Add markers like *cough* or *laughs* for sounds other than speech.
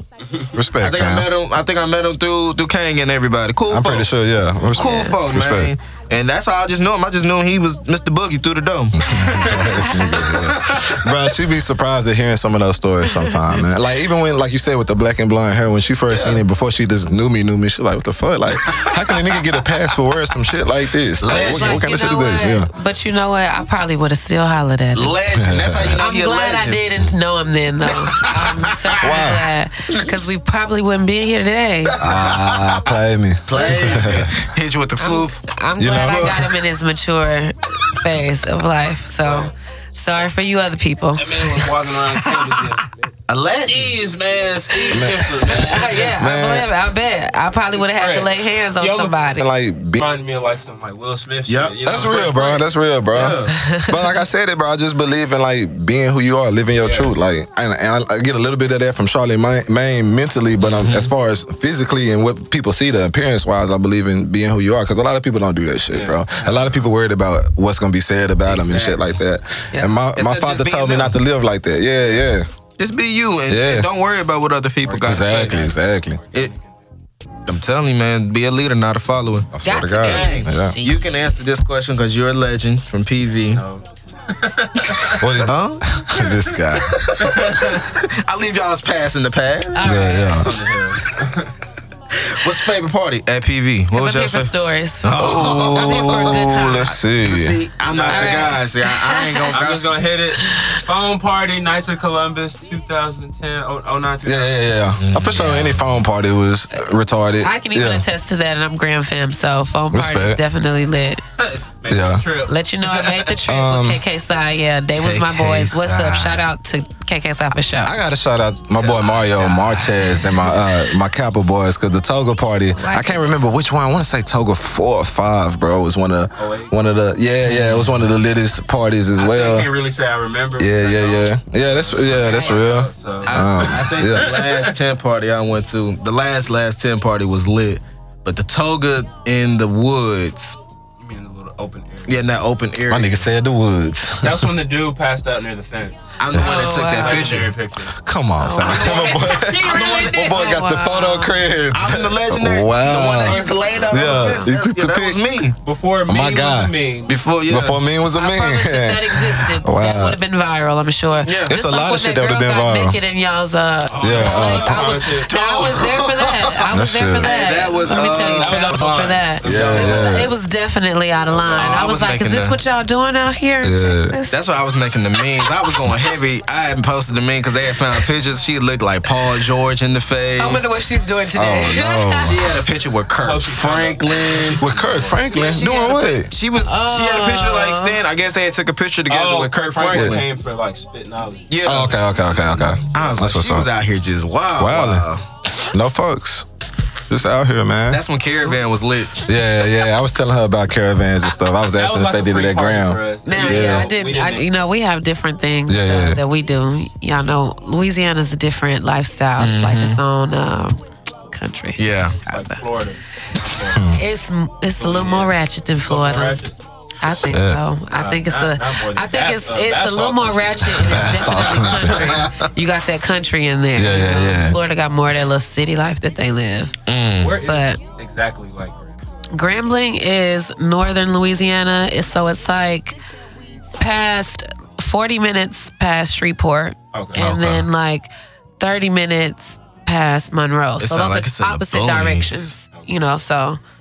I Respect, think I met fam. him. I think I met him through through Kang and everybody. Cool. I'm pretty folk. sure. Yeah. Respect. Cool folk, man. Respect. And that's how I just knew him. I just knew him. He was Mr. Boogie through the dome. *laughs* Bro, she be surprised at hearing some of those stories sometime, man. Like even when, like you said, with the black and blonde hair, when she first seen it, before she just knew me, knew me, she like, what the fuck? Like, how can a nigga get a pass for wearing some shit like this? Like, Legend. what, what kind of shit is this? Yeah. what? But you know what? I probably would have still hollered at him. *laughs* Legend. That's how you know I'm he a glad I legend. didn't know him then, though. *laughs* I'm so glad because we probably wouldn't be here today. Ah, play me. Legend. *laughs* Hit you with the I'm, floof. I'm You glad know? I got him in his mature phase of life. So sorry for you other people. That man was walking around *laughs* campus. A legend. Jeez, man, Steve Kipler, *laughs* man. Man. yeah, I, believe, it. I bet I probably would have had to lay hands on Yo, *laughs* somebody. And like, be- Reminded me of like some like Will Smith. Yep. shit, you That's know? real, bro. That's real, bro. *laughs* but like I said, it, bro. I just believe in like being who you are, living your Yeah. truth. Like, and, and I, I get a little bit of that from Charlotte Maine mentally, but um, as far as physically and what people see, the appearance wise, I believe in being who you are because a lot of people don't do that shit, Yeah. bro. A lot of people worried about what's gonna be said about them and shit like that. Yeah. And my, Instead my of just father being told me them. not to live like that. Yeah, yeah. Just be you and, Yeah. and don't worry about what other people got exactly, to say. exactly. It, I'm telling you, man, be a leader, not a follower. I swear Got to to God. be. Yeah. Shit. You can answer this question because you're a legend from PV. Um, What is- *laughs* Huh? this guy? I leave y'all's past in the past. All right. Yeah, yeah. What's your favorite party at PV? What was I'm your here for favorite? stories. I'm here for a good Oh, time. let's see. See, I'm not the All right. guy. See, I, I *laughs* ain't gonna. I'm just gonna hit it. Phone party, Knights of Columbus, 2010, oh- 09, Yeah, 2010. yeah, yeah. Mm, I for sure any phone party was retarded. I can even yeah. attest to that, and I'm Grand Fam, so phone party is Respect. definitely lit. Make Yeah. the trip. Let you know I made the trip Um, with KK Side. Yeah, they was my KK boys. What's up? Psy. Shout out to KK Side for sure. I gotta shout out my boy Mario Martez and my uh, my Kappa boys because the Toga party. I can't remember which one. I want to say Toga four or five, bro. It was one of Oh, wait. one of the yeah yeah. It was one of the littest parties as I well. can't really say I remember. Yeah but I yeah know. yeah yeah. That's yeah that's real. Um, So, I, I think yeah. the last tent party I went to, the last last tent party was lit, but the toga in the woods, you mean a little open area. yeah, in that open area. My nigga said the woods. That's when the dude passed out near the fence. I'm the one that Oh, took that wow. Legendary picture. picture. Come on, fam. *laughs* my boy, He my really did. boy got the Oh, Wow. photo creds. I'm the legendary. Wow. The one that used to lay down. Yeah, Yeah, you took yeah, the that pic. was me Before me Oh my was God. a meme. before. Yeah. Before me was a I promise if that *laughs* man. existed, Wow. that would have been viral. I'm sure. Yeah, It's a lot of shit that would've been viral. Naked in y'all's. Uh, Yeah, like, uh, I, was, I was there for that. I was That's there for it. that. Hey, that was, Let me uh, tell you, that was Travis, out of for that. line. yeah, yeah. It was definitely out of line. Oh, I I was was like, "Is making this the- what y'all doing out here?" in Yeah. Texas?" That's why I was making the memes. I was going heavy. I hadn't posted the meme because they had found pictures. She looked like Paul George in the face. I wonder what she's doing *laughs* today. Oh She had a picture with Kirk Oh, she found Franklin. no. With Kirk Franklin Yeah, she doing had a what? She was. she had a picture like Stan. I guess they had took a picture together Oh, with Kirk Franklin Franklin. came for like spit knowledge. Yeah. Oh, okay, okay, okay, okay. I was like, That's what's she was up. out here just wow. Wildin'. wow. No fucks. Just out here, man. That's when Caravan was lit. Yeah, yeah. I was telling her about caravans and stuff. I was That asking was like if a they did free it at party for ground. us. Now, yeah, I didn't. I, you know, we have different things Yeah, uh, yeah. that we do. Y'all know, Louisiana's a different lifestyle. It's like Mm-hmm. its own um, country. Yeah. like Florida. It's it's a little more ratchet than Florida. Ratchet. I think Yeah. so. I think it's a. Not- not more than I think that, it's though. it's That's a little all more country. *laughs* ratchet. and It's That's all definitely country. You got that country in there. Yeah, yeah, you know? yeah. Florida got more of that little city life that they live. hmm. Where is But- it exactly like Grand? Grambling is northern Louisiana. It's so it's like past 40 minutes past Shreveport, Oh, Okay. and Okay. then like 30 minutes past Monroe. so sound those like it's in are the opposite boonies. directions, you know. So